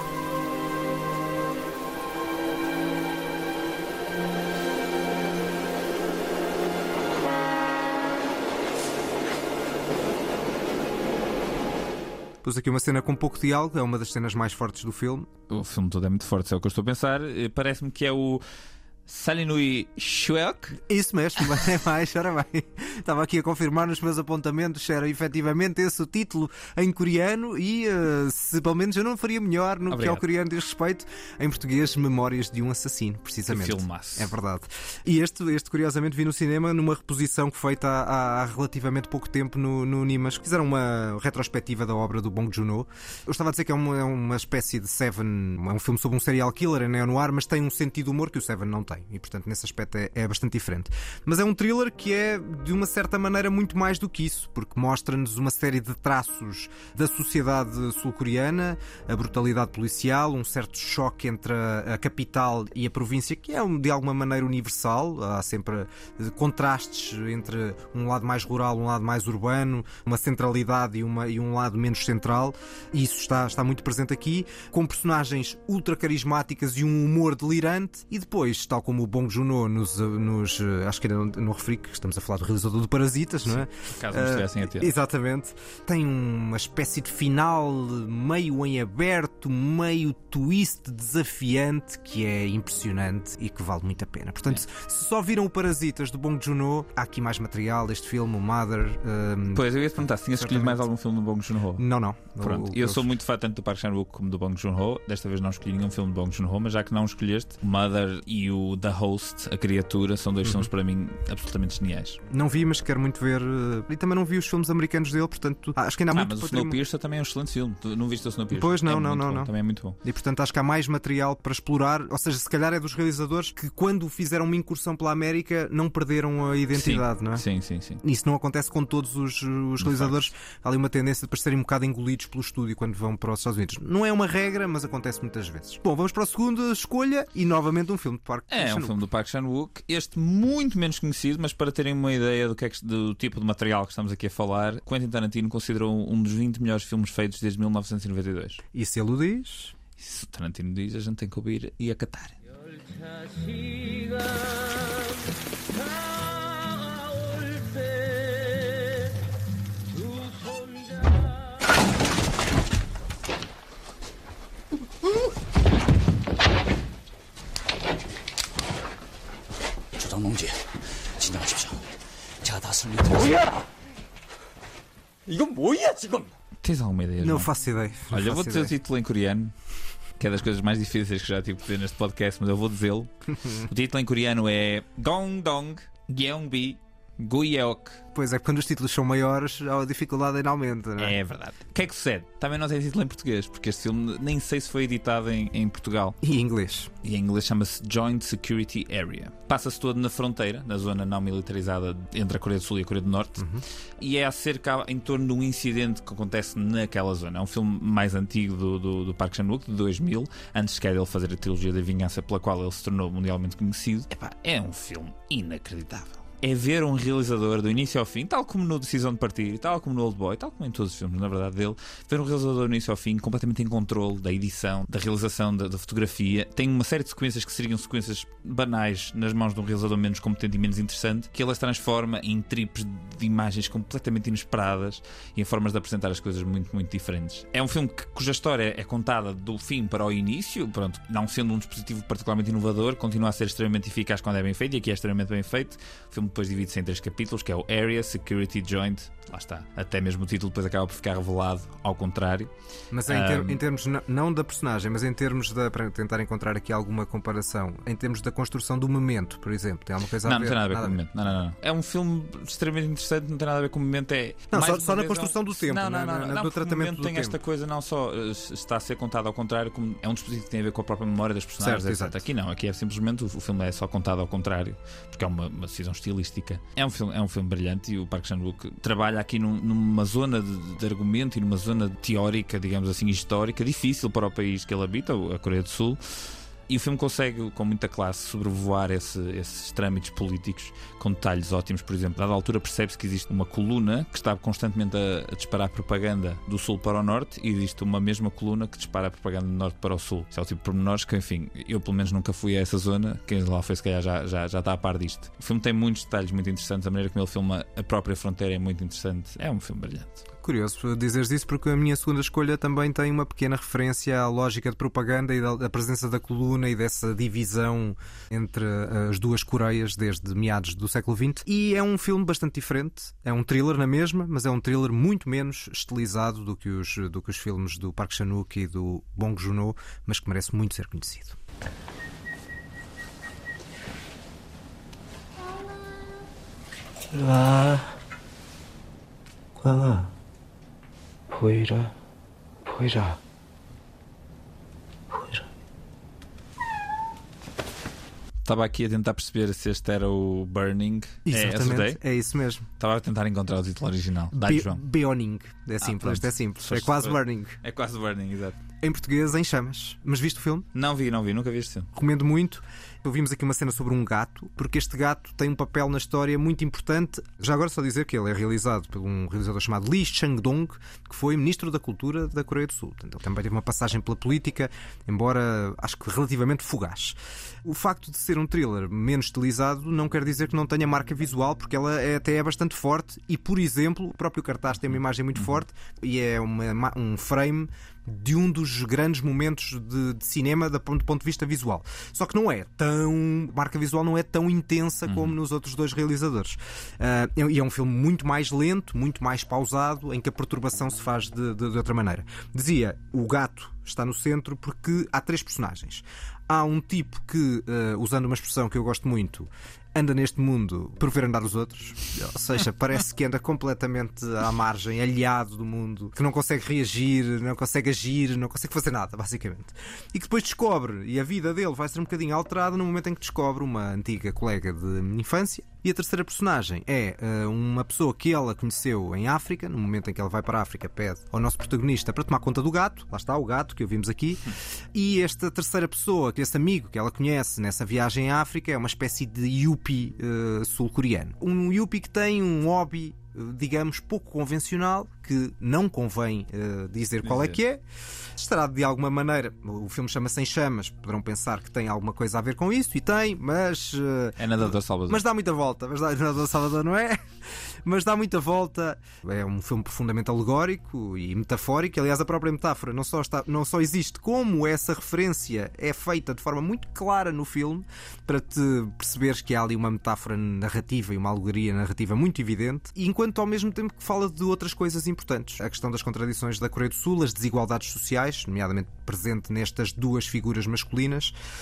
Pus aqui uma cena com pouco diálogo, é uma das cenas mais fortes do filme. O filme todo é muito forte, é o que eu estou a pensar. Eh, Parece-me que é o Salinui Shuek. Isso mesmo, é mais, ora bem. Estava aqui a confirmar nos meus apontamentos se era efetivamente esse o título em coreano e eh, se pelo menos eu não faria melhor no que Obrigado. ao coreano diz respeito, em português, Memórias de um Assassino, precisamente. Que filmaço. É verdade. E este, este curiosamente, vi no cinema numa reposição que feita há, há relativamente pouco tempo no, no Nimas. Fizeram uma retrospectiva da obra do Bong Joon-ho. Eu estava a dizer que é uma, é uma espécie de Seven, é um filme sobre um serial killer, é neo-noir, mas tem um sentido de humor que o Seven não tem. E, portanto, nesse aspecto é, é bastante diferente. Mas é um thriller que é, de uma certa maneira, muito mais do que isso, porque mostra-nos uma série de traços da sociedade sul-coreana, a brutalidade policial, um certo choque entre a, a capital e a província, que é de alguma maneira universal. Há sempre eh, contrastes entre um lado mais rural, um lado mais urbano, uma centralidade e, uma, e um lado menos central. E isso está, está muito presente aqui, com personagens ultra carismáticas e um humor delirante. E depois, tal como o Bong Joon-ho nos, eh, nos eh, acho que ainda não, não referi que estamos a falar do realizador do Parasitas, não é? Caso não estivessem a ter. Exatamente. Tem uma espécie de final meio em aberto, meio twist desafiante que é impressionante e que vale muito a pena. Portanto, se só viram o Parasitas do Bong Joon-ho, há aqui mais material deste filme, o Mother. hum, Pois, eu ia te perguntar se tinhas escolhido mais algum filme do Bong Joon-ho. Não, não. Pronto, O- eu o- sou muito fã tanto do Park Chan-wook como do Bong Joon-ho. Desta vez não escolhi nenhum filme do Bong Joon-ho, mas já que não escolheste, o Mother e o The Host, a criatura, são dois filmes para mim absolutamente geniais. Não vi, mas quero muito ver. eh, E também não vi os filmes americanos dele, portanto, acho que ainda há Ah, muito mas o uma- Snowpiercer também é um excelente filme. Tu não viste o Snowpiercer? Pois não, É não, não, bom, não. Também é muito bom. E portanto acho que há mais material para explorar, ou seja, se calhar é dos realizadores que quando fizeram uma incursão pela América não perderam a identidade, sim, não é? Sim, sim, sim. Isso não acontece com todos os, os realizadores. Há ali uma tendência de parecerem um bocado engolidos pelo estúdio quando vão para os Estados Unidos. Não é uma regra, mas acontece muitas vezes. Bom, vamos para a segunda escolha e novamente um filme de Park É um Chan-wook. filme do Park Chan-wook, este muito menos conhecido, mas para terem uma ideia do, que é que- do tipo de material que estamos aqui a falar, Quentin Tarantino considerou um dos 20 melhores filmes feitos desde 1992. E se ele o diz? E se o Tarantino diz, a gente tem que ouvir e acatar. 강몽지 Tens alguma ideia? Não, não? faço ideia. Não Olha, faço eu vou dizer o título em coreano, que é das coisas mais difíceis que já tive que dizer neste podcast, mas eu vou dizê-lo. o título em coreano é Gong Dong Gyeongbi Guyeok. Pois é, quando os títulos são maiores, a dificuldade ainda aumenta, não é? É verdade. O que é que sucede? Também não tem título em português, porque este filme nem sei se foi editado em, em Portugal. E em inglês. E em inglês chama-se Joint Security Area. Passa-se todo na fronteira, na zona não militarizada entre a Coreia do Sul e a Coreia do Norte, e é acerca em torno de um incidente que acontece naquela zona. É um filme mais antigo do, do, do Park Chan-wook, de 2000, antes sequer dele fazer a trilogia da vingança pela qual ele se tornou mundialmente conhecido. Epá, é um filme inacreditável. É ver um realizador do início ao fim, tal como no Decisão de Partir, tal como no Old Boy, tal como em todos os filmes, na verdade, dele, ver um realizador do início ao fim completamente em controle da edição, da realização, da, da fotografia. Tem uma série de sequências que seriam sequências banais nas mãos de um realizador menos competente e menos interessante, que ele as transforma em tripes de imagens completamente inesperadas e em formas de apresentar as coisas muito, muito diferentes. É um filme que- cuja história é contada do fim para o início, pronto, não sendo um dispositivo particularmente inovador, continua a ser extremamente eficaz quando é bem feito e aqui é extremamente bem feito. O filme depois divide-se em três capítulos, que é o Area, Security, Joint. Lá está. Até mesmo o título depois acaba por ficar revelado ao contrário. Mas em, ter- Ahm. em termos, não da personagem, mas em termos da. para tentar encontrar aqui alguma comparação, em termos da construção do momento, por exemplo, tem alguma coisa Não, a não ver? tem nada a ver com o momento. Não, não, não. É um filme extremamente interessante, não tem nada a ver com o momento. É Não, só- só na construção é um- do tempo, não, não, não, não, do tratamento momento do tem tempo. esta coisa não só eh, está a ser contado ao contrário, como é um dispositivo que tem a ver com a própria memória das personagens, Certo, exato. Aqui não, aqui é simplesmente o, o filme é só contado ao contrário, porque é uma, uma decisão estilística. É um filme, é um filme brilhante e o Park Chan-wook trabalha aqui num- numa zona de, de argumento e numa zona teórica, digamos assim, histórica, difícil para o país que ele habita, a Coreia do Sul. E o filme consegue, com muita classe, sobrevoar esse- esses trâmites políticos com detalhes ótimos. Por exemplo, a dada altura percebe-se que existe uma coluna que está constantemente a, a disparar propaganda do sul para o norte e existe uma mesma coluna que dispara propaganda do norte para o sul. Isso é o tipo de pormenores que, enfim, eu pelo menos nunca fui a essa zona. Quem lá foi, se calhar, já, já, já está a par disto. O filme tem muitos detalhes muito interessantes. A maneira como ele filma a própria fronteira é muito interessante. É um filme brilhante. Curioso dizeres isso porque a minha segunda escolha também tem uma pequena referência à lógica de propaganda e da, presença da coluna e dessa divisão entre eh, as duas Coreias desde meados do século XX. E é um filme bastante diferente. É um thriller na mesma, mas é um thriller muito menos estilizado do que os, do que os filmes do Park Chan-wook e do Bong Joon-ho, mas que merece muito ser conhecido. 이리 poeira, poeira, poeira. Estava aqui a tentar perceber se este era o Burning. É Exatamente, é, é isso mesmo. Estava a tentar encontrar o título original. Dai, João. Burning, é, ah, é simples, ah, é simples. É quase Burning. É quase Burning, exato. Em português, em chamas. Mas viste o filme? Não vi, não vi, nunca vi este filme. Recomendo muito. Ouvimos aqui uma cena sobre um gato, porque este gato tem um papel na história muito importante. Já agora só dizer que ele é realizado por um realizador chamado Lee Chang-dong, que foi Ministro da Cultura da Coreia do Sul. Portanto, ele também teve uma passagem pela política, embora acho que relativamente fugaz. O facto de ser um thriller menos estilizado não quer dizer que não tenha marca visual, porque ela é, até é bastante forte e, por exemplo, o próprio cartaz tem uma imagem muito forte e é uma ma- um frame de um dos grandes momentos de, de cinema do ponto de vista visual. Só que não é tão. A marca visual não é tão intensa como nos outros dois realizadores. Ah, e é um filme muito mais lento, muito mais pausado, em que a perturbação se faz de, de- de outra maneira. Dizia, o gato está no centro porque há três personagens. Há um tipo que, ah, usando uma expressão que eu gosto muito, anda neste mundo por ver andar os outros. Ou seja, parece que anda completamente à margem, aliado do mundo, que não consegue reagir, não consegue agir, não consegue fazer nada, basicamente. E que depois descobre, e a vida dele vai ser um bocadinho alterada no momento em que descobre uma antiga colega de infância. E a terceira personagem é ah, uma pessoa que ela conheceu em África, no momento em que ela vai para a África, pede ao nosso protagonista para tomar conta do gato, lá está o gato que ouvimos aqui, e esta terceira pessoa, que esse amigo que ela conhece nessa viagem à África, é uma espécie de yuppie eh, sul-coreano. Um yuppie que tem um hobby, digamos, pouco convencional, que não convém eh, dizer qual é Dizer. que é. Estará de alguma maneira, o filme chama-se Em Chamas, poderão pensar que tem alguma coisa a ver com isso, e tem, mas. eh, É nadador Salvador. mas dá muita volta, mas dá, não, Salvador não é? Mas dá muita volta. É um filme profundamente alegórico e metafórico. Aliás, a própria metáfora não só, está, não só existe, como essa referência é feita de forma muito clara no filme, para te perceberes que há ali uma metáfora narrativa e uma alegoria narrativa muito evidente, e enquanto ao mesmo tempo que fala de outras coisas importantes. A questão das contradições da Coreia do Sul, as desigualdades sociais, nomeadamente presente nestas duas figuras masculinas.